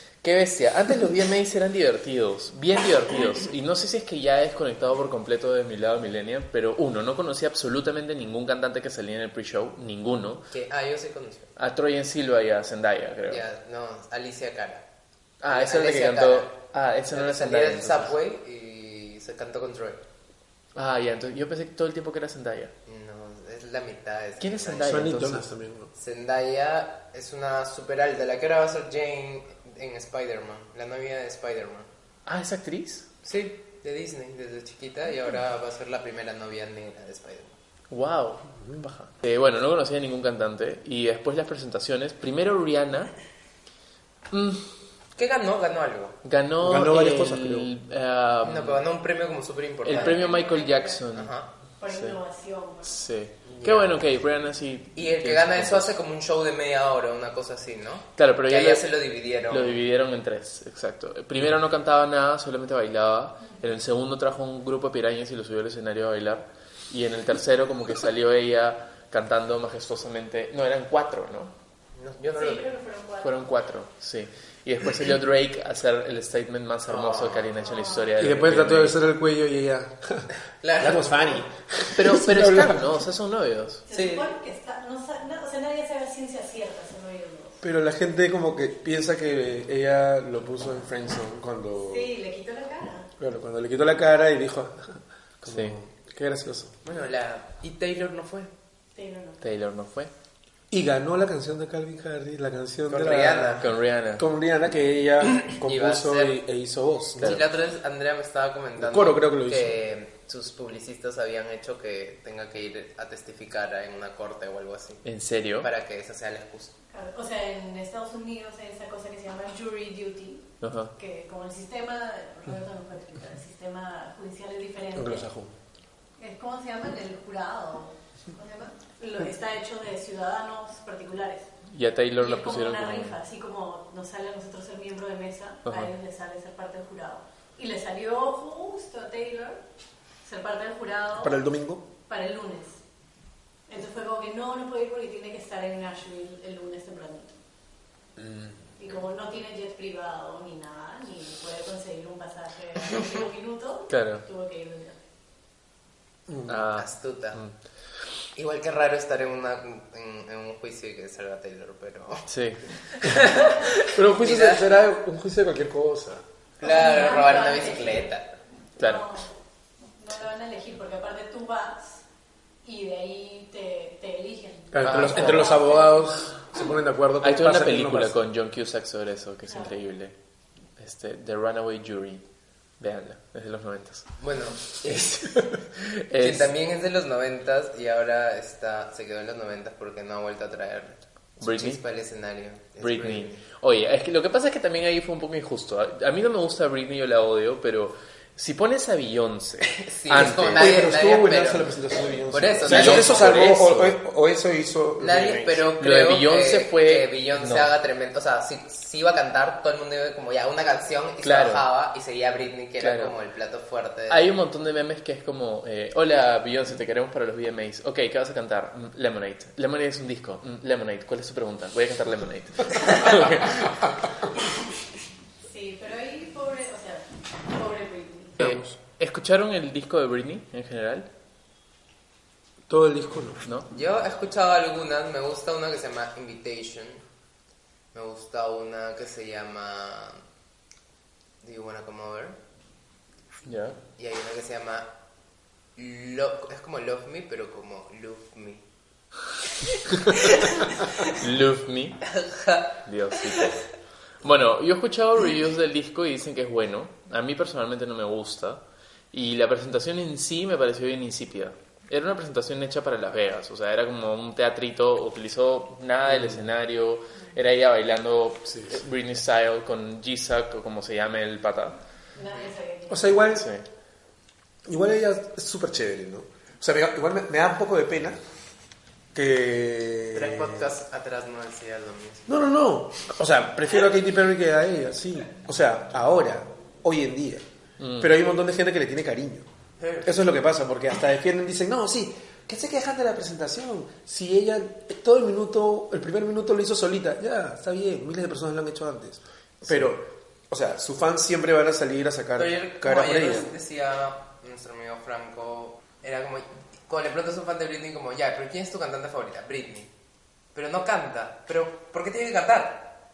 Qué bestia. Antes los VMAs eran divertidos, bien divertidos. Y no sé si es que ya he desconectado por completo de mi lado millennial, pero uno, no conocía absolutamente ningún cantante que salía en el pre-show, ninguno. Que, ah, yo sí conocí. A Troy en Silva y a Zendaya, creo. Ya, no, Alicia Cara. Ah, esa era la que Alessia cantó. Cara. Ah, esa no era salía Zendaya. del entonces. Subway y se cantó con Troy. Ah, ya, entonces yo pensé que todo el tiempo que era Zendaya. No, es la mitad. Es ¿Quién es Zendaya? Zendaya? Son entonces. itonas también, ¿no? Zendaya es una super alta, la que ahora va a ser Jane en Spider-Man, la novia de Spider-Man. Ah, ¿es actriz? Sí, de Disney desde chiquita y ahora va a ser la primera novia negra de Spider-Man. Wow, baja. Eh, bueno, no conocía a ningún cantante. Y después las presentaciones. Primero Rihanna mm, ¿Qué ganó? Ganó algo. ganó, Ganó varias el, cosas, creo. ah, No, pero ganó un premio como súper importante. el premio Michael Jackson. Ajá. Por Sí. innovación. Sí. Qué bueno que Rihanna sí. Y el que tiene gana sus eso cosas. hace como un show de media hora, una cosa así, ¿no? Claro, pero Que ya ahí ya le- se lo dividieron. Lo dividieron en tres, exacto. Primero no cantaba nada, solamente bailaba. En el segundo trajo un grupo de pirañas y lo subió al escenario a bailar. Y en el tercero como que salió ella cantando majestuosamente. No, eran cuatro, ¿no? No, yo Sí, no lo creo vi. que fueron cuatro. Fueron cuatro, sí. Y después salió Drake a hacer el statement más hermoso que alguien ha hecho en la historia. Y de- después de- trató de besar el cuello y ella. Claro. That was funny. Pero, pero están, ¿no? O sea, son novios. Se Sí. supone que está, no, sa- no, o sea, nadie sabe a ciencia cierta si no hay dos. Pero la gente como que piensa que ella lo puso en friendzone cuando Sí, le quitó la cara. claro, cuando le quitó la cara y dijo como, Sí. qué gracioso. Bueno, la... Y Taylor no fue. Sí, no, no. Taylor no fue. Y ganó la canción de Calvin Harris, la canción Con de la- Rihanna. Con Rihanna. con Rihanna que ella Iba a compuso ser- y- e hizo voz. ¿no? Sí, la otra vez Andrea me estaba comentando El coro creo que lo sus publicistas habían hecho que tenga que ir a testificar en una corte o algo así. ¿En serio? Para que esa sea la excusa. Claro, O sea, en Estados Unidos hay esa cosa que se llama jury duty, Ajá. que como el sistema, Roberto nos puede explicar, el sistema judicial es diferente. Anglosajón. Es como se llama el jurado. ¿Cómo se llama? Lo, está hecho de ciudadanos particulares. Y a Taylor Y la es como pusieron una como- rifa, así como nos sale a nosotros ser miembro de mesa, Ajá. a ellos les sale ser parte del jurado. Y le salió justo a Taylor ser parte del jurado Para el domingo. para el lunes. Entonces fue como que no, no puede ir porque tiene que estar en Nashville el lunes tempranito. Mm. Y como no tiene jet privado ni nada, ni puede conseguir un pasaje a último minuto, Claro. tuvo que ir de viaje. Ah, Astuta. Mm. Igual que raro estar en, una, en, en un juicio y que salga Taylor, pero... sí. Pero un juicio Mira. será un juicio de cualquier cosa. Claro, robar una bicicleta. Claro. No, no lo van a elegir porque aparte tú vas y de ahí te, te eligen. Claro, Ah, entre, los, claro. entre los abogados se ponen de acuerdo. Hay qué toda una pasa, qué no película pasa. con John Cusack sobre eso que es Ah. increíble. Este, The Runaway Jury. Veanla, es de los noventas. Bueno, que Es también es de los noventas y ahora está, se quedó en los noventas porque no ha vuelto a traer su Britney. chispa al escenario. Es Britney. Oye, es que lo que pasa es que también ahí fue un poco injusto. A a mí no me gusta Britney, yo la odio, pero Si pones a Beyoncé Sí, es antes, como Oye, nadie, pero nadie estuvo buena esperó. la presentación de Beyoncé. Por eso, o sea, nadie- eso, eso por salvó, eso. O, o- o eso hizo. los Nadie remakes. esperó Lo de creo Beyoncé que, fue- que Beyoncé no. haga tremendo. O sea, si, si iba a cantar, todo el mundo iba como ya una canción y Claro. se bajaba y seguía Britney, que era Claro. como el plato fuerte. de- hay un montón de memes que es como, eh, hola Beyoncé, te queremos para los VMAs. Ok, ¿qué vas a cantar? Mm, Lemonade. Lemonade es un disco. Mm, Lemonade, ¿cuál es tu pregunta? Voy a cantar Lemonade. Sí, pero ahí pobre, o sea, pobre Britney. Eh, ¿Escucharon el disco de Britney en general? Todo el disco no. ¿No? Yo he escuchado algunas, me gusta una que se llama Invitation, me gusta una que se llama Do You Wanna Come Over, Ya. y hay una que se llama Love, es como Love Me, pero como Love Me. Love Me. Diosito. Bueno, yo he escuchado reviews del disco y dicen que es bueno. A mí personalmente no me gusta. Y la presentación en sí me pareció bien insípida. Era una presentación hecha para Las Vegas. O sea, era como un teatrito. Utilizó nada del escenario. Era ella bailando eh, Britney Style con G-Sack o como se llame el pata. Nadie sabía quién O sea, igual, Sí. igual ella es súper chévere, ¿no? O sea, me- igual me, me da un poco de pena que. Tres podcasts atrás no decía lo mismo. No, no, no. O sea, prefiero a Katy Perry que a ella, sí. O sea, ahora, hoy en día. Mm. Pero hay un montón de gente que le tiene cariño. Eso es lo que pasa, porque hasta defienden, dicen, no, sí, que se quejan de la presentación. Si ella, todo el minuto, el primer minuto lo hizo solita, ya, está bien, miles de personas lo han hecho antes. Pero, o sea, sus fans siempre van a salir a sacar Pero ayer, como cara por ayer ella. nos decía nuestro amigo Franco, era como, cuando le preguntas a un fan de Britney, como, ya, pero ¿quién es tu cantante favorita? Britney. Pero no canta, pero ¿por qué tiene que cantar?